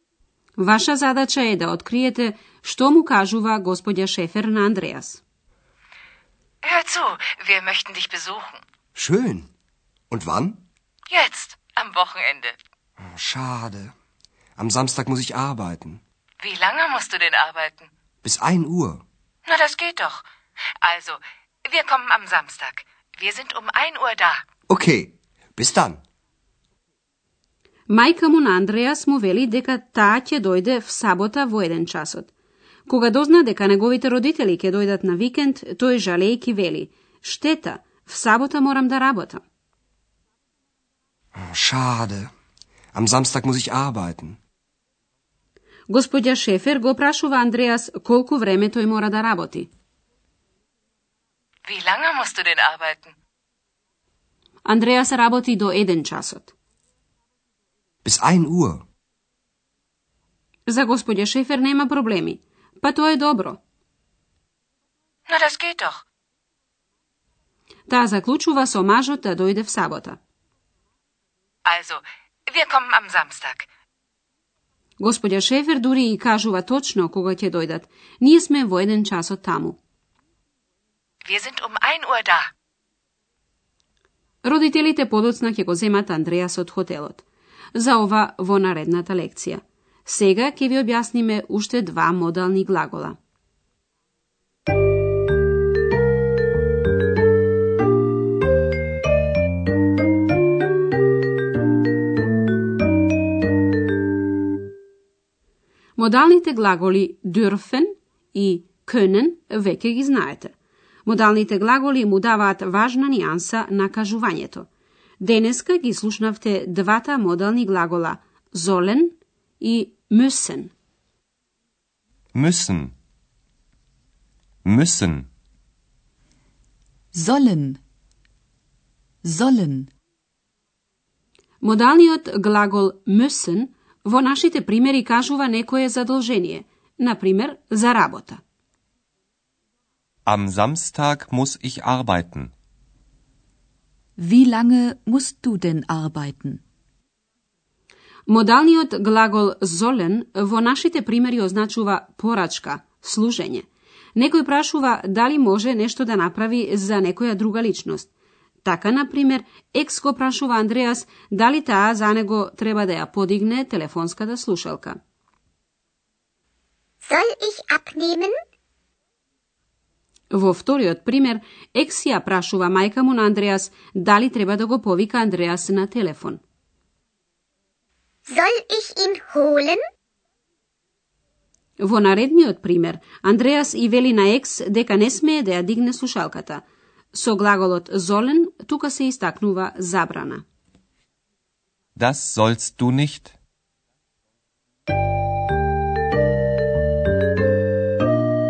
Ваша задача е да откриете што му кажува господја Шефер на Андреас. Hör zu, wir möchten dich besuchen. Schön. Und wann? Jetzt, am Wochenende. Hm, schade. Am Samstag muss ich arbeiten. Wie lange musst du denn arbeiten? Bis ein Uhr. Na, das geht doch. Also, wir kommen am Samstag. Wir sind um ein Uhr da. Okay, bis dann. Мајка му на Андреас му вели дека таа ќе дојде в сабота во еден часот. Кога дозна дека неговите родители ќе дојдат на викенд, тој жалејки вели: "Штета, в сабота морам да работам." Schade. Am Samstag muss ich arbeiten. Господја Шефер го прашува Андреас колку време тој мора да работи. Wie lange musst du denn arbeiten? Андреас работи до еден часот. Bis ein Uhr. За господја Шефер нема проблеми. Па тоа е добро. Na, das geht doch. Таа заклучува со мажот да дојде в сабота. Also, wir kommen am Samstag. Господја Шефер дури и кажува точно кога ќе дојдат. Ние сме во еден часот таму. Wir sind um ein Uhr da. Родителите подоцна ќе го земат Андреас од хотелот. За ова во наредната лекција. Сега ќе ви објасниме уште два модални глагола. Модалните глаголи dürfen и können веќе ги знаете. Модалните глаголи му даваат важна нијанса на кажувањето. Денеска ги слушнавте двата модални глагола sollen и müssen. Müssen. Müssen. Sollen. Sollen. Модалниот глагол müssen во нашите примери кажува некое задолжение, например, за работа. Am Samstag muss ich arbeiten. Wie lange musst du denn arbeiten? Модалниот глагол золен во нашите примери означува порачка, служење. Некој прашува дали може нешто да направи за некоја друга личност. Така, например, екс го прашува Андреас дали таа за него треба да ја подигне телефонската слушалка. Soll ich abnehmen? Во вториот пример, екс ја прашува мајка му на Андреас дали треба да го повика Андреас на телефон. Soll ich ihn holen? Во наредниот пример, Андреас и вели на екс дека не смее да ја дигне слушалката. Со глаголот золен тука се истакнува забрана. Das sollst du nicht.